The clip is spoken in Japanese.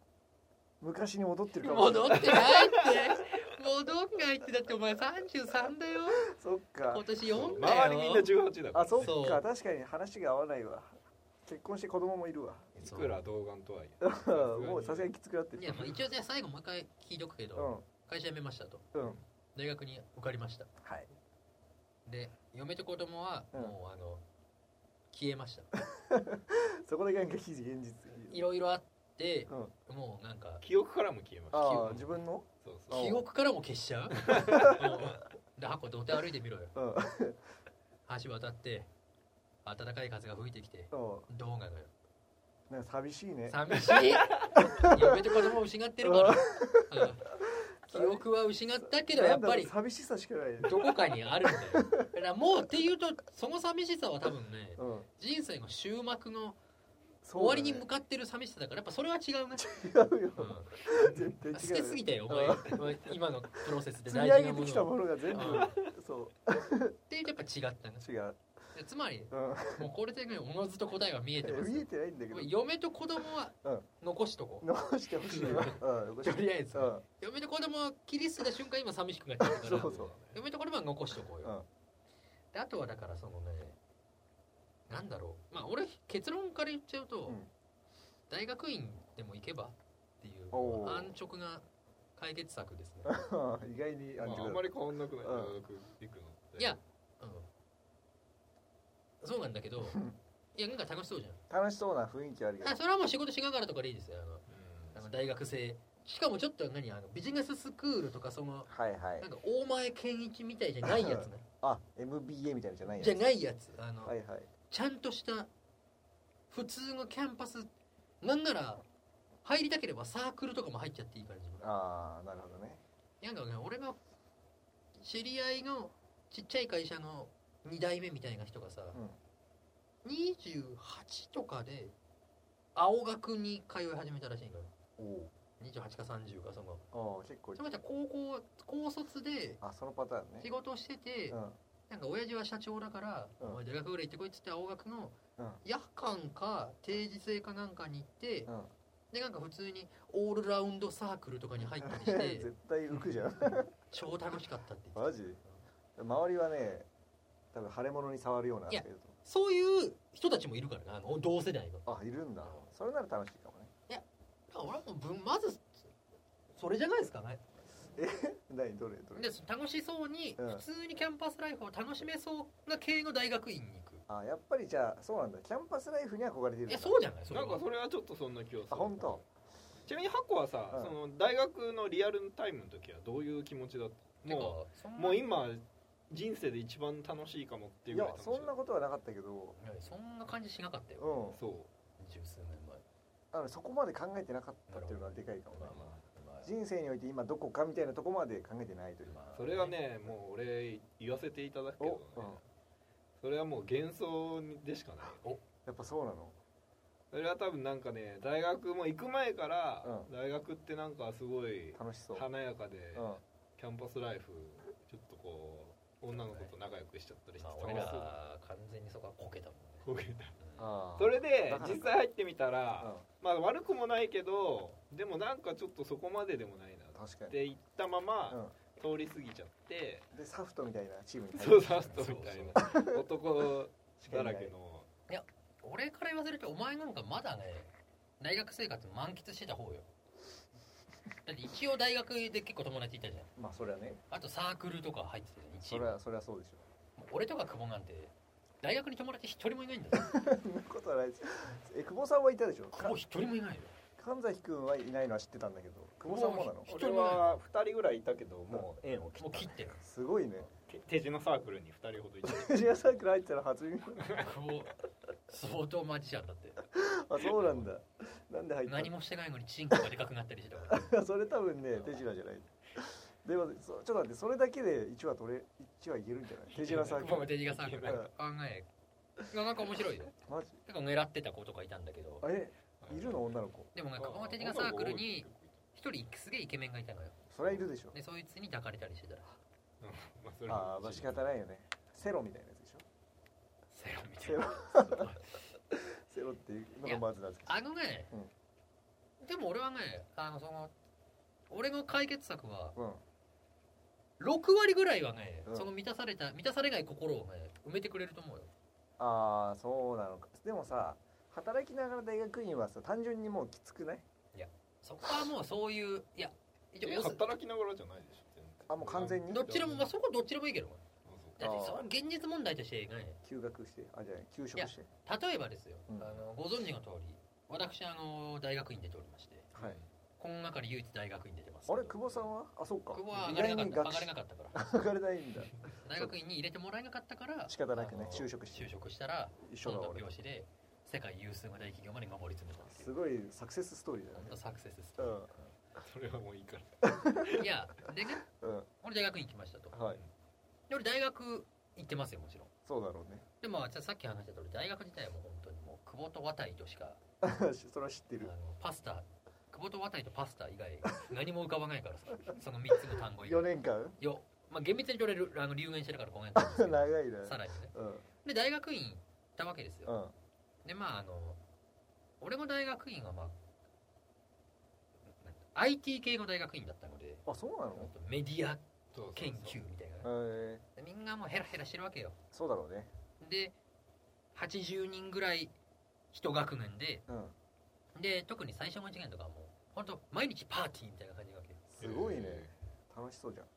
昔に戻ってるかもしれ戻ないってないって戻んないってだってお前33だよ そっか今年4だよ周りみんな18だからあそっそうか確かに話が合わないわ結婚して子供もいるわいくら童顔とはいえうんもうさすがにきつくなっているやまあ一応じゃあ最後もう一回聞いとくけど、会社辞めましたとうんうん大学に受かりましたはいで嫁と子供はうんもうあの消えましたそこでなんか非現実いろいろあってうんもうなんか記憶からも消えましたああ自分のそうそう記憶からも消しちゃうう んで箱土手歩いてみろようん うん橋渡って暖かい風が吹いてきてどうなのよなんか寂しいね 寂しい嫁と子供を失ってるから、うん記憶は失ったけどやっぱりなんだろう寂しさしかない、どこかにあるんだよだからもうっていうとその寂しさは多分ねうん、人生の終幕のそう終わりにだ向かってる寂しさだからやっぱそれは違うね、ね違うよ、う 絶対違ん、捨てすうよぎたよお前お前今のプロセスで積大み事な上げてもきたのをものが全部うんっそていうとやっぱ違ったねう違う、でつまりうんもうこれでねおのずと答えは見えてます見えてないんだけど嫁と子供はうん残しとこう、残してほしいよ、うん、残し とてほしいりあえずうん嫁と子供は切り捨てた瞬間今寂しくなっちゃうからそうそう嫁と子供は残しとこうよ、うんであとはだからそのねなんだろうまあ俺結論から言っちゃうと、うん大学院でも行けばっていうおー安直な解決策です ね、意外にま安あ、あ直んだまり変わんなくない、うん大学行くのっていやうん、そうなんだけ どいやなんか楽しそうじゃ楽しそうな雰囲気あるけんどあそれはもう仕事しながらとかでいいですよあのうんあの大学生しかもちょっと何あのビジネススクールとかそのはいはいなんか大前健一みたいじゃないやつねあ MBA みたいなのじゃないやつじゃないやつあの、はいはいちゃんとした普通のキャンパスなんなら入りたければサークルとかも入っちゃっていいから自分ああなるほどねなんかね俺が知り合いのちっちゃい会社の2代目みたいな人がさ、28とかで青学に通い始めたらしいのよおお28か30かそのおー結構その人は高校高卒であそのパターンね仕事をしてて、うんなんか親父は社長だから、うんお前大学ぐらい行ってこいっつって青学のうん夜間か定時制かなんかに行って、うんでなんか普通にオールラウンドサークルとかに入った りして絶対浮くじゃん 超楽しかったって言って マジ周りはね多分腫れ物に触るようなあいやれだとそういう人たちもいるからなあの同世代の思うあいるんだそれなら楽しいかもねだから俺はもうぶんまずそれじゃないですかね何どれどれで楽しそうにうん普通にキャンパスライフを楽しめそうな系の大学院に行く、あやっぱりじゃあそうなんだキャンパスライフに憧れてるんいだやそうじゃないそれなはんかそれはちょっとそんな気をするあ本当ちなみに箱はさ、うんその大学のリアルタイムの時はどういう気持ちだったてもかそんうなもう今人生で一番楽しいかもっていいうぐやらい楽しいそんなことはなかったけどいやそんな感じしなかったよ、うんそ十数年前あのそこまで考えてなかったっていうのはでかいかもねまあまあまあ人生において今どこかみたいなとこまで考えてないというまあうそれはねもう俺言わせていただくけどね、おうんそれはもう幻想でしかないやっぱそうなのそれは多分なんかね大学も行く前から、う大学ってなんかすごい楽しそう華やかで、うんキャンパスライフちょっとこう女の子と仲良くしちゃったりしてまあ楽俺しらそう完全にそこはこけたもんねこけたああそれでだから実際入ってみたら、うまあ悪くもないけどでもなんかちょっとそこまででもないんなっ確かにて言ったまま、う通り過ぎち ゃってんでサフトみたいなチームにそう入サストみたいな男だらけの俺から言わせるとお前なんかまだね大学生活満喫してた方よだって一応大学で結構友達いたじゃんまあそれはねあとサークルとか入ってたじそゃんれ一応はそれはそうでしょ俺とか久保なんて大学に友達一人もいないんだよそんなことはないですえ久保さんはいたでしょ久か保一人もいないよ神崎君はいないのは知ってたんだけど久保さんもなの一俺人もいないは2人ぐらいいたけどもう縁を切もっうた切ってるすごいね手手品サークルに2人ほどいたジアサークル入ったら初耳久保相当マジシャンだってあそうなんだなんで入ったの何もしてないのにチンコがでかくなったりしてたからいや それ多分ね手品じゃないでもそちょっと待ってそれだけで1話取れ一話いけるんじゃない手品 さん久保も手品サークルうん考えいやなんか面白いよマジ結構狙ってた子とかいたんだけどあえいるの女の子でもね久保の手品サークルに一人すげえイケメンがいたのよそれはいるでしょでそいつに抱かれたりしてたらまあそれああまあ仕方いないよねセロみたいなやつでしょセロみたいなセロっていうのがまずなんで すけあのね、でも俺はねあのその俺の解決策はどうん6割ぐらいはね、うんその満たされた満たされない心をね埋めてくれると思うよああそうなのかでもさ働きながら大学院はさ単純にもうきつくないそこはもうそういういや一応要する働きながらじゃないでしょ全然あもう完全にどっちでも、まあ、あそこどっちでもいいけどそうだってその現実問題としてね休学してあじゃあ休職して例えばですよ、うんあのご存知の通り私あの大学院出ておりましてはいこの中で唯一大学院出てますあれ久保さんはあそうか久保は上意がれな外にかった学上がれ士なかったから 上がれないんだ大学院に入れてもらえなかったから仕方なくねあの就職して就職したら一緒そだの俺拍子で世界有数の大企業まで上り詰めたっていすうごいサクセスストーリーだよ本ね当サクセススうトーリーんそれはもういいからいやでねうん俺大学院行きましたとはいで俺大学行ってますよもちろんそうだろうね でもささっき話した通り大学自体はもう本当にもう久保と渡井としかそれは知ってあるのパスタ久保と渡井とパスタ以 外何も浮かばないからさその3つの単語以外4年間よ、まあ、厳密に取れるあの留年してるからごめん なさい長いなさらにねうんで大学院行ったわけですうよんでまああの俺も大学院はまあ IT 系の大学院だったのであそうなのメディアそうそうそう研究みたいなえーでみんなもうヘラヘラしてるわけよそうだろうねで80人ぐらい一学年でうんで特に最初の1年とかはもう本当毎日パーティーみたいな感じなわけすごいねえ楽しそうじゃん